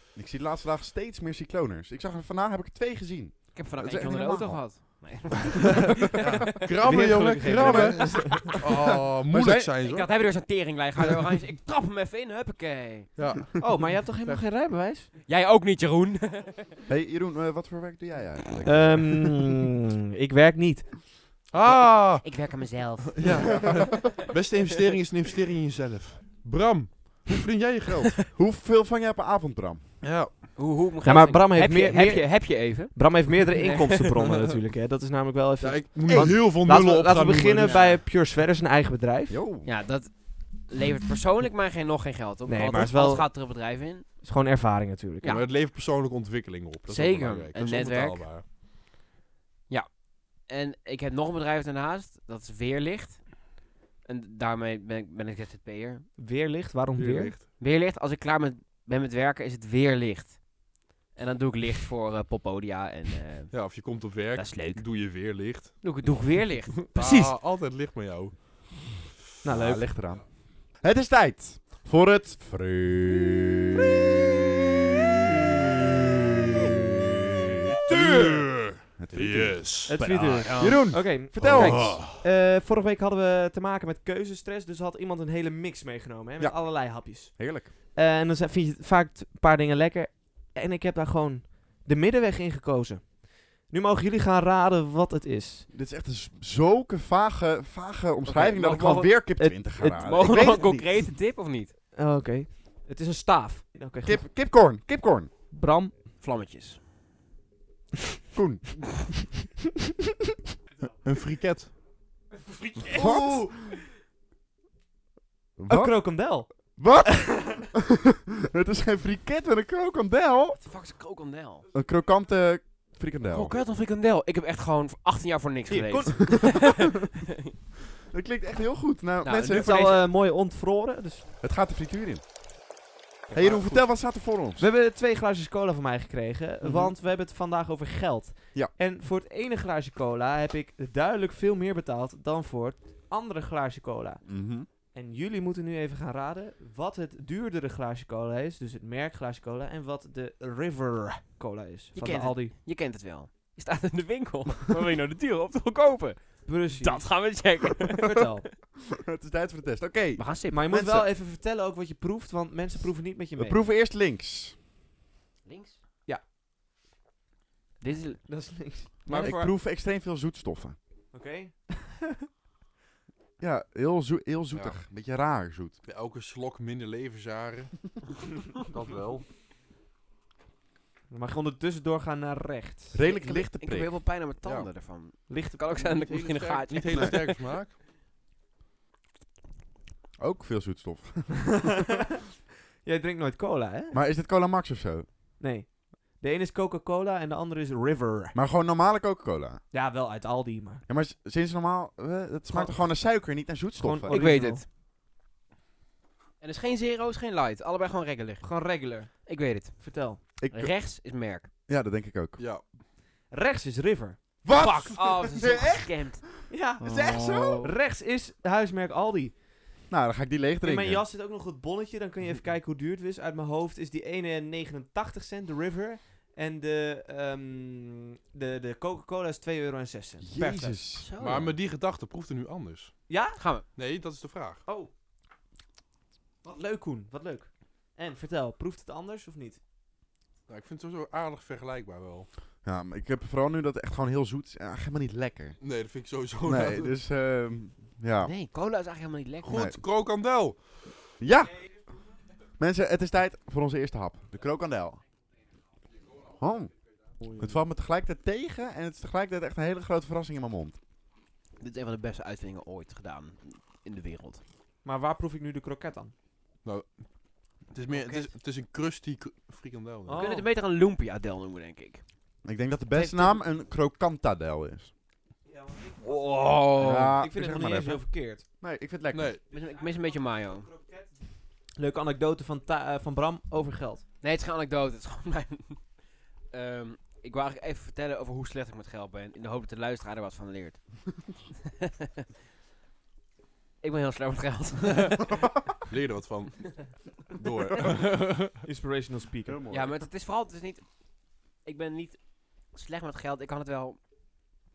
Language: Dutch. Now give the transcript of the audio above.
ik zie de laatste dagen steeds meer cycloners. Ik zag er, vandaag heb ik er twee gezien. Ik heb vandaag Dat is eentje onder de echt auto niet gehad. Nee. Krabben, Weer jongen, gelukkig even. krabben. Oh, moeilijk zijn Ik ze. dacht, hebben we dus een teringlijn? Ga door oranje. Ik trap hem even in, huppakee. Ja. Oh, maar je hebt toch helemaal geen rijbewijs? Jij ook niet, Jeroen. hey, Jeroen, eh, wat voor werk doe jij eigenlijk? Eh. Ehm, ik werk niet. Ah, Ik werk aan mezelf. ja. Beste investering is een investering in jezelf. Bram, hoe verdien jij je geld? Hoeveel vang jij per avond, Bram? Ja. Hoe, hoe moet Ja, maar Bram heeft heb meer- Je, heb, meer- je, heb je even? Bram heeft meerdere Nee. inkomstenbronnen natuurlijk. Hè. Dat is namelijk wel even... ja ik moet nog heel veel laten, nullen op we, laten gaan we beginnen noemen, bij Pure Sweater, zijn eigen bedrijf. Jo. Ja, dat levert persoonlijk maar geen, nog geen geld op. Nee, Altijd- maar het is wel- altijd gaat er een bedrijf in. is gewoon ervaring natuurlijk. dus. ja. Maar het levert persoonlijke ontwikkeling op. Dat is wel Zeker. belangrijk. Een Dat is netwerk. onbetaalbaar. En ik heb nog een bedrijf daarnaast. Dat is Weerlicht. En daarmee ben ik, ben ik ZZP'er. Weerlicht, waarom weer? Weerlicht. Weerlicht, als ik klaar met, ben met werken, is het weerlicht. En dan doe ik licht voor eh, Popodia en eh, Ja, of je komt op dat werk, is leuk. doe je weer licht. Doe ik, doe ik weerlicht. Precies. Ah, altijd licht met jou. Nou, Ah, leuk. ligt eraan. Het is tijd voor het frituur. Het frituur. Yes. Oh. Het frituur. Jeroen, Oké, vertel kijk, ons. eh, vorige week hadden we te maken met keuzestress, dus had iemand een hele mix meegenomen, hè, met Ja. allerlei hapjes. Heerlijk. Eh, en dan zijn- vind je vaak t- een paar dingen lekker. En ik heb daar gewoon de middenweg in gekozen. Nu mogen jullie gaan raden wat het is. Dit is echt een z- zulke vage, vage omschrijving maar dat ik gewoon mogen- weer kip het- 20 ga het- raden. Mogen Ik we weet nog een het niet. concrete tip of niet? Oh, Oké. Het is een staaf. Oké, goed. Kip, kipcorn, kipcorn. Bram. Vlammetjes. Koen. Een friket. Wat? Een Wat? krokandel. Wat? het is geen friket en een krokandel. What the fuck is een krokandel? Een krokante frikandel. Kroket of frikandel? Ik heb echt gewoon voor 18 jaar voor niks Hier, geleefd. Dat klinkt echt heel goed. Nou, Nou, mensen, nu Het is al eh, mooi ontvroren. Dus. het gaat de frituur in. hey Jeroen, vertel, wat staat er voor ons? We hebben twee glaasjes cola van mij gekregen, want we hebben het vandaag over geld. Mhm. Ja. En voor het ene glaasje cola heb ik duidelijk veel meer betaald dan voor het andere glaasje cola. Mhm. En jullie moeten nu even gaan raden wat het duurdere glaasje cola is, dus het merk glaasje cola, en wat de River cola is. Je van kent de het. Aldi. Je kent het wel. Je staat in de winkel. Wat wil je nou de duur of te goedkope? Precies. Dat gaan we checken. Vertel. het is tijd voor de test. Oké, We gaan Maar sippen. je moet Mensen. wel even vertellen ook wat je proeft, want mensen proeven niet met je we mee. proeven eerst links. Links? Ja. Dit is... Dat is niks. Maar ik voor- proef extreem veel zoetstoffen. Oké. Ja, heel, zoe- heel zoetig. Beetje raar zoet. Bij elke slok minder levensjaren. dat wel. Dan mag je ondertussen doorgaan naar rechts. Redelijk Ik heb- lichte Ik heb prik. heel veel pijn aan mijn tanden Ja. ervan. Lichte Het kan ook zijn dat ik misschien een gaatje Niet hele sterke smaak. Ook veel zoetstof. Jij drinkt nooit cola, hè? Maar is dit Cola Max of zo? Nee. De ene is Coca-Cola en de andere is River. Maar gewoon normale Coca-Cola. Ja, wel uit Aldi, maar... Ja, maar s- sinds normaal... eh, het smaakt Gewoon- toch gewoon naar suiker, niet naar zoetstoffen? Gewoon Ik weet Original. het. En is geen zero, is geen light. Allebei gewoon regular. Gewoon regular. Ik weet het. Vertel. ik, Rechts is merk. ja, dat denk ik ook. Ja. Oh. Rechts is River. Wat? Fuck! Oh, ze Nee, zijn zo gescamd. Ja. Is het echt zo? Rechts is huismerk Aldi. Nou, dan ga ik die leeg In drinken. mijn jas zit ook nog het bonnetje. Dan kun je even kijken hoe duur het is. Uit mijn hoofd is die ene 89 cent, de River. En de, ehm, de, de Coca-Cola is 2,06 euro. Perfect. Jezus. Zo. Maar met die gedachte proeft het nu anders. Ja? Gaan we. Nee, dat is de vraag. Oh. Wat leuk, Koen. Wat leuk. En, vertel. Proeft het anders of niet? Nou, ik vind het sowieso aardig vergelijkbaar wel. Ja, maar ik heb vooral nu dat het echt gewoon heel zoet is. Ja, helemaal niet lekker. Nee, dat vind ik sowieso Nee, niet. dus ehm, ja. Nee, cola is eigenlijk helemaal niet lekker. Goed, Nee. krokandel. Ja! Mensen, het is tijd voor onze eerste hap. De krokandel. Oh, het valt me tegelijkertijd tegen en het is tegelijkertijd echt een hele grote verrassing in mijn mond. Dit is een van de beste uitvindingen ooit gedaan in de wereld. Oh. Maar waar proef ik nu de kroket aan? Het is, meer, het is, het is een crusty k- frikandel. denk ik. We Oh. kunnen het beter een lumpia-del noemen, denk ik. Ik denk dat de heeft beste naam een krokantadel is. Oh. Ja, ik vind het Ah, zeg nog maar niet eens even. heel verkeerd. Nee, ik vind het lekker. Nee, Ik mis- Ik mis een beetje mayo. Leuke anekdote van, Ta- eh, van Bram over geld. Nee, het is geen anekdote. Het is gewoon mijn... Ehm, ik wil eigenlijk even vertellen over hoe slecht ik met geld ben. In de hoop dat de luisteraar er wat van leert. ik ben heel slecht met geld. leer er wat van. Door. Inspirational speaker. ja, maar het is vooral... Het is niet, ik ben niet slecht met geld. Ik kan het wel